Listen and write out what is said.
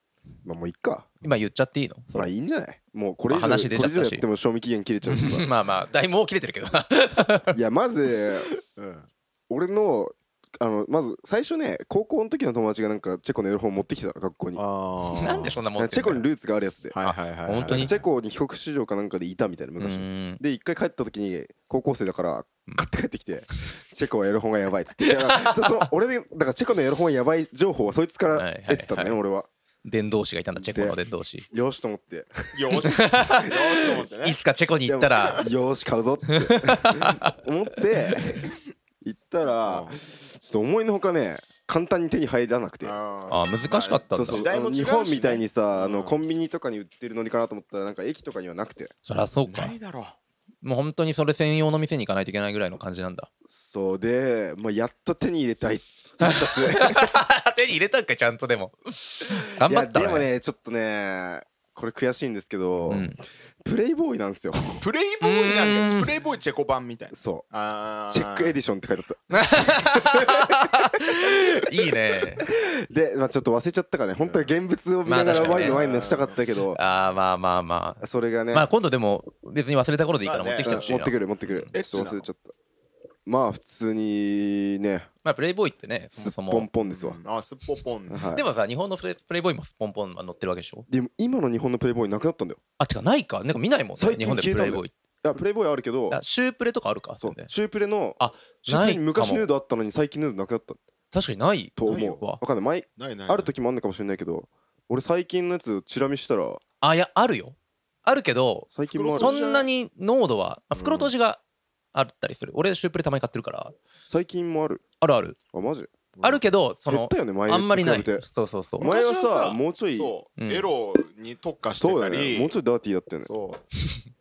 まあもういっか。今言っちゃっていいのまあいいんじゃないもうこれ以上、まあ話出ちゃったしこれ以上やっても賞味期限切れちゃうし まあまあだいぶもう切れてるけどなさ。いや、まず、うん俺の、あの、まず最初ね、高校の時の友達がなんかチェコのエロ本持ってきてたの、学校に。あーなんでそんなもんチェコにルーツがあるやつで。はいはいはいはい本当にチェコに帰国子女かなんかでいたみたいな、う昔。ーんで一回帰った時に高校生だからうん買って帰ってきてチェコはエロ本がやばいっつっていやだ からその俺でだからチェコのエロ本やばい情報はそいつかはいはいらはい得てたのね俺は伝道師がいたんだチェコの伝道師よしと思ってよーしよーしと思っていねつかチェコに行ったらでもよーし買 うぞって思って行ったうらんちょっと思いのほかね簡単に手に入らなくてあー難しかったんだそうそう時代あもの違うし日ね本みたいにさあうのんコンビニとかに売ってるのにかなと思ったらなんか駅とかにはなくてそりゃそうなかいだろもう本当にそれ専用の店に行かないといけないぐらいの感じなんだそうでまあやっと手に入 れたい手に入れたんかちゃんとでも頑い張やったでわもねねちょっとねこれ悔しいんですけど、うんプレイボーイなん ですよプレイボーイなんうだんプレイボーイチェコ版みたいなそあうーチェックエディションって書いてあっいいねたで、まあ、ちょっと忘れちゃったからね本当は現物を見ながらまあ確かワにねインのワインのしたかったけど、あーまあまあまあそれがね、まあ今度でも別に忘れた頃でいいからまあ持ねってきうてんほしい持なってくる持ってくるエッちチょっなとの忘れちゃったまあ普通にねまあプレイボーイってねそすもそっぽんもぽんですわ、うんあすっぽぽんはい、ででももさ日本のプレプレイボーイもポンポン乗ってるわけでしょ今の日本のプレイボーイなくなったんだよあ違うないかなんか見ないもんね最日近本でプ消レえたんだイよボーイいやプレイボーイあるけどあシュープレとかあるかそうねシュープレのあシュープなレいにかも昔ヌードあったのに最近ヌードなくなった確かにないとない思うわわかんない前ないないある時もあんのかもしれないけど俺最近のやつチラ見したらあいやあるよあるけど最近もあるそんなに濃度は、あうん袋閉じがあったりする、俺シュープレたまに買ってるから最近もあるあるあるあマジあるけどそ減っのたよね前あんまりなにい比べてそうそうそうお前はさ昔もうちょいそう、うんエロに特化してそうただりねもうちょいダーティーだったよねそう